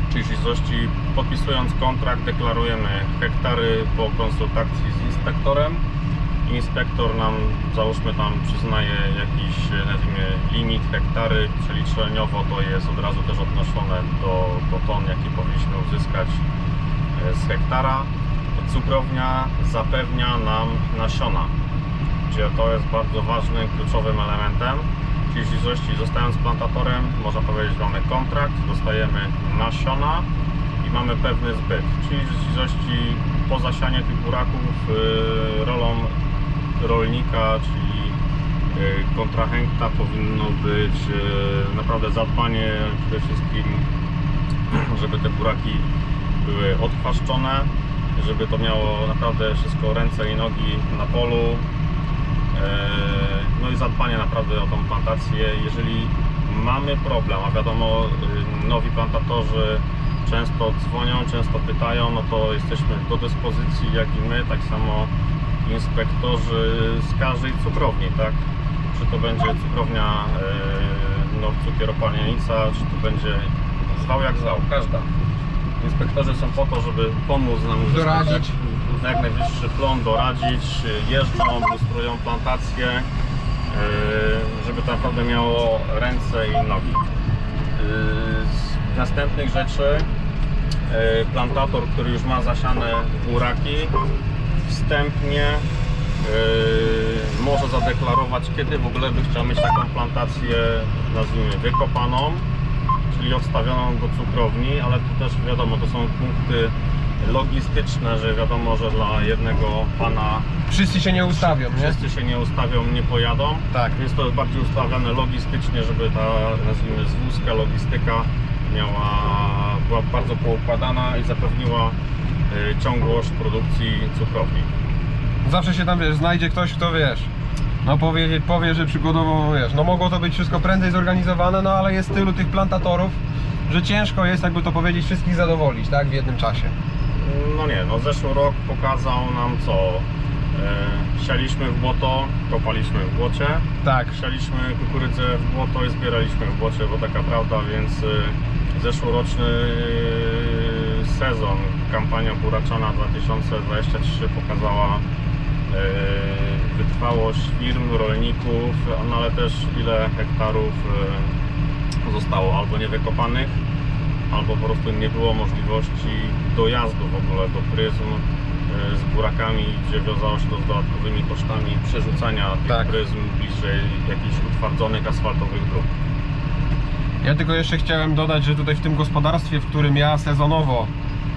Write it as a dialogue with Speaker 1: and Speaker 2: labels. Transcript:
Speaker 1: Rzeczywistości podpisując kontrakt deklarujemy hektary po konsultacji z inspektorem. Inspektor nam załóżmy tam przyznaje jakiś nazwijmy limit hektary, przeliczeniowo to jest od razu też odnoszone do, do ton jaki powinniśmy uzyskać e, z hektara. Cukrownia zapewnia nam nasiona, gdzie to jest bardzo ważnym, kluczowym elementem. Rzeczywistości zostając plantatorem, można powiedzieć, mamy kontrakt, dostajemy nasiona i mamy pewny zbyt. Czyli w rzeczywistości po zasianie tych buraków yy, rolą rolnika, czyli yy, kontrahenta powinno być yy, naprawdę zadbanie przede wszystkim, żeby te buraki były odchwaszczone, żeby to miało naprawdę wszystko ręce i nogi na polu, No i zadbanie naprawdę o tą plantację. Jeżeli mamy problem, a wiadomo, y, nowi plantatorzy często dzwonią, często pytają, no to jesteśmy do dyspozycji, jak i my, tak samo inspektorzy z każdej cukrowni, tak? Czy to będzie cukrownia e, no, cukieropalnianica, czy to będzie zwał jak zwał, każda. Inspektorzy są po to, żeby pomóc nam
Speaker 2: Doradzić.
Speaker 1: jak, najwyższy plon, doradzić, jeżdżą, lustrują plantację, yy, żeby to naprawdę miało ręce i nogi. Yy, Z następnych rzeczy yy, plantator, który już ma zasiane buraki, wstępnie może zadeklarować, kiedy w ogóle by chciał mieć taką plantację, nazwijmy, wykopaną, czyli odstawioną do cukrowni, ale to też wiadomo, to są punkty logistyczne, że wiadomo, że dla jednego pana
Speaker 2: Wszyscy się nie ustawią, nie?
Speaker 1: wszyscy się nie ustawią, nie pojadą.
Speaker 2: Tak.
Speaker 1: Więc to jest bardziej ustawiane logistycznie, żeby ta, nazwijmy, zwózka, logistyka miała, była bardzo poukładana i zapewniła y, ciągłość produkcji cukrowni.
Speaker 2: Zawsze się tam, wiesz, znajdzie ktoś, kto, wiesz, no powie, powie, że przykładowo, wiesz, no mogło to być wszystko prędzej zorganizowane, no ale jest tylu tych plantatorów, że ciężko jest, jakby to powiedzieć, wszystkich zadowolić, tak, w jednym czasie.
Speaker 1: No nie, no zeszły rok pokazał nam co? E, sialiśmy w błoto, kopaliśmy w błocie,
Speaker 2: Tak.
Speaker 1: sialiśmy kukurydzę w błoto i zbieraliśmy w błocie, bo taka prawda, więc y, zeszłoroczny y, sezon, kampania buraczana 2023 pokazała y, wytrwałość firm, rolników, no ale też ile hektarów y, zostało albo niewykopanych, albo po prostu nie było możliwości dojazdu w ogóle do pryzm y, z burakami, gdzie wiązało się to z dodatkowymi kosztami przerzucania tych
Speaker 2: Tak.
Speaker 1: pryzm bliżej jakichś utwardzonych asfaltowych dróg.
Speaker 2: Ja tylko jeszcze chciałem dodać, że tutaj w tym gospodarstwie, w którym ja sezonowo